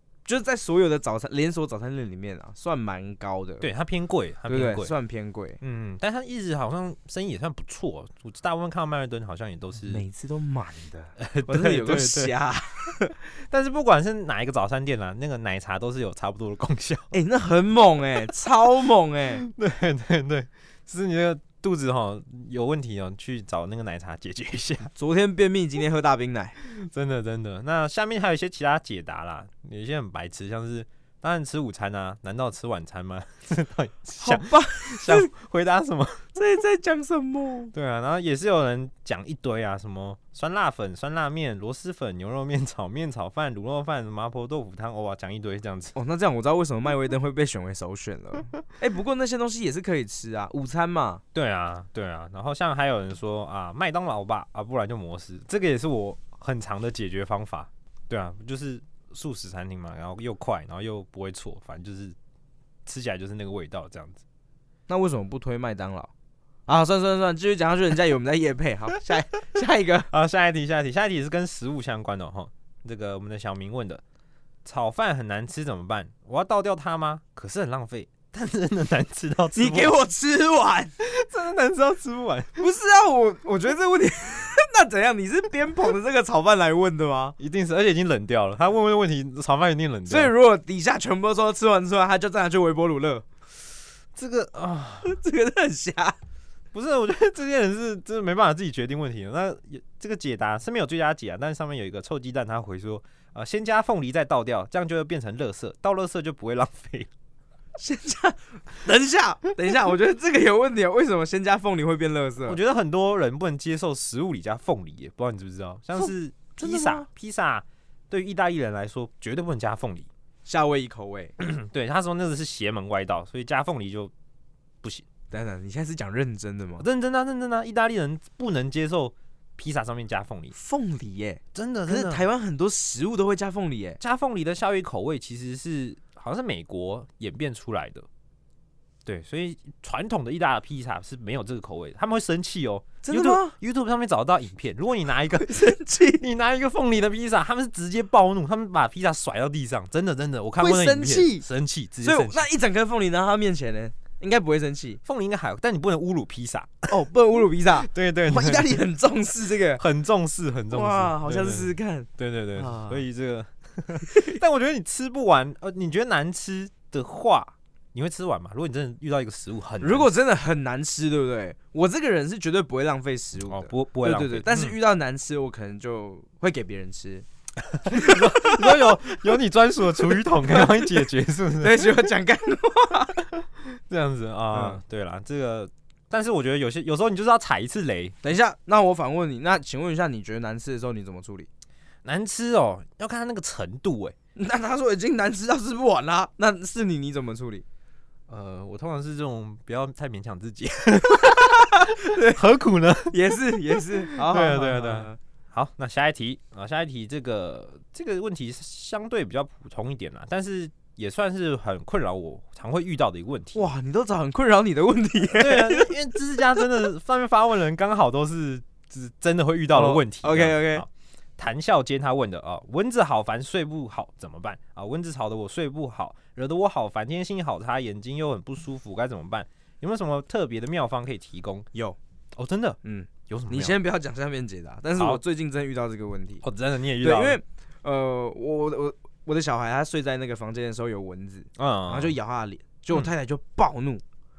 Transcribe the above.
就是在所有的早餐连锁早餐店里面啊，算蛮高的，对，它偏贵，它对偏不贵对？。算偏贵，嗯，但他一直好像生意也算不错，我大部分看到麦瑞顿好像也都是，每次都满 的，我真的 对有个对对。瞎。但是不管是哪一个早餐店啦、那个奶茶都是有差不多的功效。 哎、那很猛哎、超猛哎、对对对，就是你的肚子哈有问题哦，去找那个奶茶解决一下。 昨天便秘，今天喝大冰奶，真的真的。那下面还有一些其他解答啦，有一些很白痴，像是当然吃午餐啊，难道吃晚餐吗？ 到底好想吧，想回答什么？这在讲什么？对啊，然后也是有人讲一堆啊，什么酸辣粉、酸辣面、螺蛳粉、牛肉面、炒面、炒饭、卤肉饭、麻婆豆腐汤，哇，讲一堆这样子。哦，那这样我知道为什么麦味登会被选为首选 了。哎、不过那些东西也是可以吃啊，午餐嘛。对啊，对啊，然后像还有人说啊，麦当劳吧，啊，不然就摩斯，这个也是我很长的解决方法。对啊，就是素食餐厅嘛，然后又快，然后又不会错，反正就是吃起来就是那个味道这样子。那为什么不推麦当劳？啊，算算算，继续讲下去，人家以为我们在夜配。好，下一下一个，啊，下一题，下一题，下一题也是跟食物相关的哈。这个我们的小明问的，炒饭很难吃怎么办？我要倒掉它吗？可是很浪费，但真的难吃到 吃你不给我吃完。 真的难吃到吃不完，不是啊，我我觉得这个问题， 那怎样？你是边捧着这个炒饭来问的吗？一定是，而且已经冷掉了。他问问问题，炒饭一定冷掉。所以如果底下全部都说吃完吃完，他就再拿去微波炉热，这个啊， 这个真的很瞎。不是，我觉得这些人是真的没办法自己决定问题的。那也这个解答是没有最佳解啊，但是上面有一个臭鸡蛋，他回说，呃，先加凤梨再倒掉，这样就会变成垃圾，倒垃圾就不会浪费。先加，等一下，等 一下，我觉得这个有问题啊，为什么先加凤梨会变垃圾？我觉得很多人不能接受食物里加凤梨耶，不知道你知不知道？像是真披的萨吗，披萨对于意大利人来说绝对不能加凤梨。夏威夷口味。嗯对，他说那个是邪门歪道，所以加凤梨就不行。等等，你现在是讲认真的吗？认真啊，认真啊，意大利人不能接受披萨上面加凤梨，凤梨耶、真的。可是真的台湾很多食物都会加凤梨耶、加凤梨的夏威夷口味其实是好像是美国演变出来的。对，所以传统的意大利披萨是没有这个口味的，他们会生气哦。真的吗？ YouTube 上面找得到影片，如果你拿一个 生气你拿一个凤梨的披萨，他们是直接暴怒，他们把披萨甩到地上，真的真的，我看过那会影生片，气生气，直接所以我生气。那一整颗凤梨拿到他面前呢，应该不会生气凤梨应该还有，但你不能侮辱披萨。哦。不能侮辱披萨，对 对。哇，意大利很重视这个 很重视，很重视。哇，好像对是试试看。对对对，啊所以这个， 但我觉得你吃不完，呃，你觉得难吃的话，你会吃完吗？如果你真的遇到一个食物很难如果真的很难吃，对不对？我这个人是绝对不会浪费食物的。哦不不会浪对费，对对， 但是嗯遇到难吃，我可能就会给别人吃。你说有有你专属的厨余桶可以帮你解决，是不是？对，喜欢讲干 这样子啊，嗯对啦，这个，但是我觉得有些有时候你就是要踩一次雷， 等一下，那我反问你，那请问一下，你觉得难吃的时候你怎么处理？ 难吃哦，要看它那个程度哎、那他说已经难吃到吃不完啦，那是你你怎么处 理？呃，我通常是这种不要太勉强自 己，何苦呢？也是也是，好，对啊好对啊好对啊好好好，那下一题啊，下一题这个这个问题是相对比较普通一点啦，但是也算是很困扰我常会遇到的一个问题。，哇，你都找很困扰你的问题，对啊，因为因为知识家真的上面发问人刚好都是就是真的会遇到的问题。哦这样 OK，OK 好谭笑间他问的啊，蚊子好烦，睡不好怎么办啊？蚊子吵得我睡不好，惹得我好烦，天性好差，眼睛又很不舒服，该怎么办？有没有什么特别的妙方可以提供？有，哦，真的嗯，有什么妙？你先不要讲下面解答，但是好我最近真的遇到这个问题，哦，真的你也遇对，到因了，为呃，我我我的小孩他睡在那个房间的时候有蚊子，嗯，然然后就咬他的脸，结果我嗯太太就暴怒，